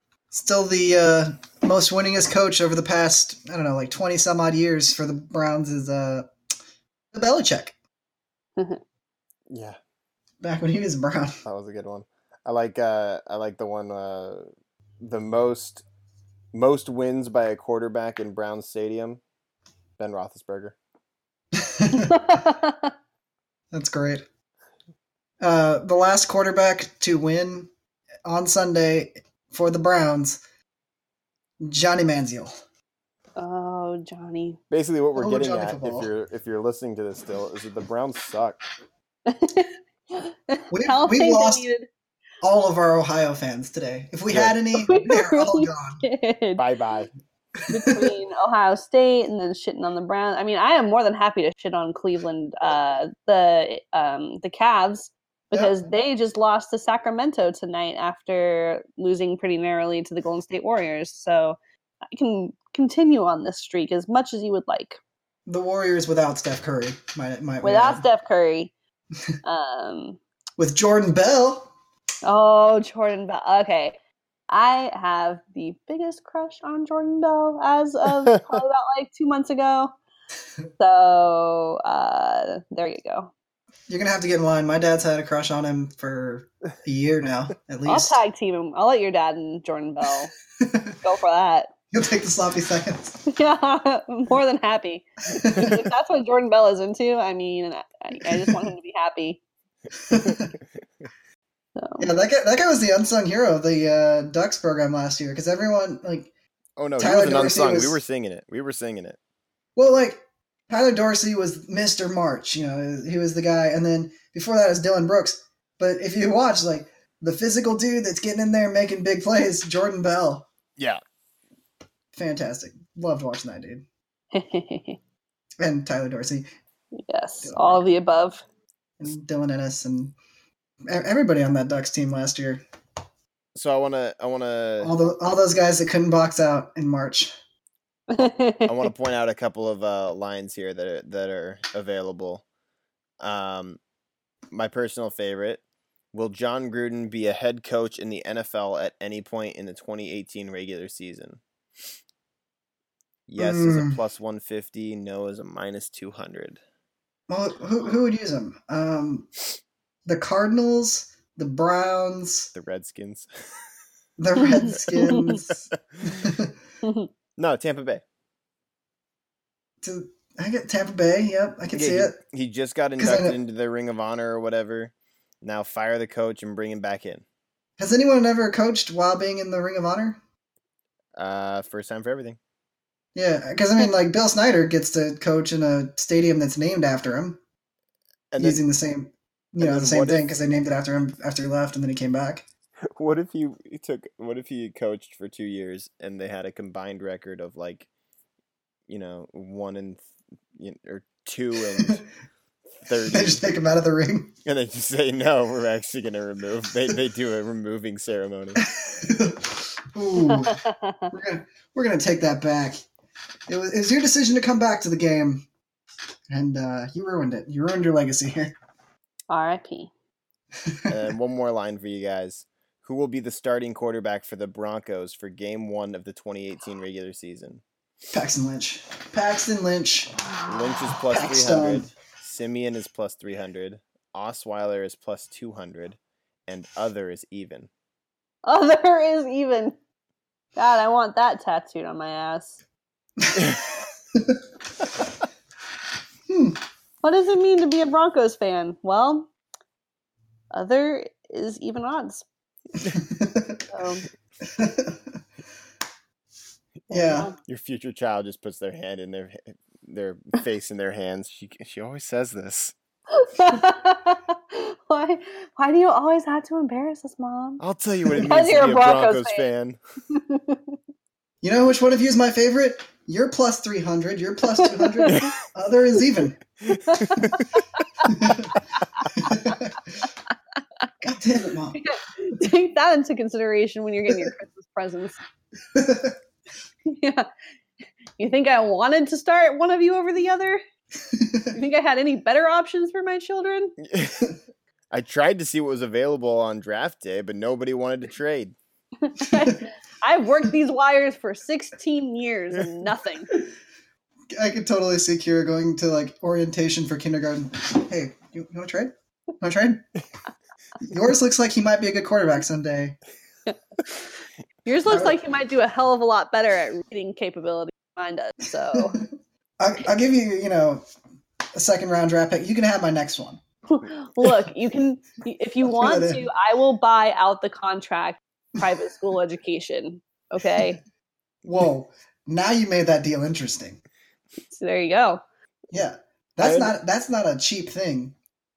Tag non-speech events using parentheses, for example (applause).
Still the uh, most winningest coach over the past I don't know like twenty some odd years for the Browns is uh, Belichick. Yeah, Back when he was Brown. that was a good one. I like uh I like the one uh the most most wins by a quarterback in Brown Stadium, Ben Roethlisberger. (laughs) That's great. Uh, the last quarterback to win on Sunday for the Browns, Johnny Manziel. oh, Johnny. Basically, what we're Oh, getting Johnny at, football. if you're if you're listening to this still, is that the Browns suck. We've- we've me they lost- needed- All of our Ohio fans today. If we Yeah. had any, (laughs) We they're all gone. Bye bye. between (laughs) Ohio State and then shitting on the Browns. I mean, I am more than happy to shit on Cleveland, uh, the um, the Cavs, because they just lost to Sacramento tonight after losing pretty narrowly to the Golden State Warriors. So I can continue on this streak as much as you would like. the Warriors without Steph Curry. Might, might Without add. Steph Curry. (laughs) Um. with Jordan Bell. Oh, Jordan Bell. Okay. I have the biggest crush on Jordan Bell as of (laughs) probably about like two months ago. So uh, there you go. You're gonna have to get in line. My dad's had a crush on him for a year now, at least. I'll tag team him. I'll let your dad and Jordan Bell (laughs) go for that. He'll take the sloppy seconds. (laughs) Yeah, more than happy. if that's what Jordan Bell is into, I mean, I, I just want him to be happy. (laughs) So. Yeah, that guy, that guy was the unsung hero of the uh, Ducks program last year because everyone like, Oh no, Tyler he was an unsung. was- We were singing it. We were singing it. well, like Tyler Dorsey was Mr. March, you know, he was the guy, and then before that was Dillon Brooks. But if you watch, like the physical dude that's getting in there making big plays, Jordan Bell, Yeah. fantastic. Loved watching that dude (laughs) and Tyler Dorsey yes, all of the above. and Dylan Ennis and everybody on that Ducks team last year. So I wanna I wanna All the all those guys that couldn't box out in March. I want to (laughs) point out a couple of uh, lines here that are, that are available. Um, my personal favorite: Will Jon Gruden be a head coach in the NFL at any point in the 2018 regular season? Yes is a Mm. plus 150. No is a minus 200. Well, who who would use them? Um, the Cardinals, the Browns, The Redskins. the (laughs) Redskins. (laughs) no, Tampa Bay. to I get Tampa Bay. Yep, I can see he, it. he just got inducted into the Ring of Honor or whatever. Now fire the coach and bring him back in. Has anyone ever coached while being in the Ring of Honor? Uh, first time for everything. Yeah, because I mean, like Bill Snyder gets to coach in a stadium that's named after him, And then, using the same, you know, the same thing because they named it after him after he left and then he came back. (laughs) What if he he took? What if he coached for two years and they had a combined record of like, you know, one and you know, or two and (laughs) thirty, they just take him out of the ring. and they just say no, we're actually gonna remove. They they do a removing ceremony. (laughs) Ooh, we're gonna we're gonna take that back. It was, it was your decision to come back to the game, and uh, you ruined it. You ruined your legacy here. R.I.P. and one more line for you guys. Who will be the starting quarterback for the Broncos for Game One of the 2018 regular season? Paxton Lynch. Paxton Lynch. Lynch is plus Paxton. 300. Siemian is plus 300. Osweiler is plus 200. And other is even. Other is even. God, I want that tattooed on my ass. Hmm. (laughs) What does it mean to be a Broncos fan? Well, other is even odds. (laughs) Um, (laughs) so, yeah. Um, Your future child just puts their hand in their their (laughs) face in their hands. She she always says this. why? Why do you always have to embarrass us, mom? I'll tell you what it means to you're be a a Broncos Broncos fan. You know which one of you is my favorite? You're plus 300. You're plus 200. Other is even. God damn it, Mom. Take that into consideration when you're getting your Christmas presents. (laughs) yeah. You think I wanted to start one of you over the other? You think I had any better options for my children? (laughs) I tried to see what was available on draft day, but nobody wanted to trade. (laughs) I've worked these wires for 16 years and nothing. I could totally see Kira going to like orientation for kindergarten. Hey, you, you want to trade? Want to trade? Yours looks like he might be a good quarterback someday. (laughs) Yours looks like he might do a hell of a lot better at reading capability than us. So (laughs) I'll, I'll give you, you know, a second round draft pick. You can have my next one. (laughs) look, you can if you want to, in. I will buy out the contract private school education. Okay. Whoa! Now you made that deal interesting. So there you go. Yeah, that's not that's not a cheap thing.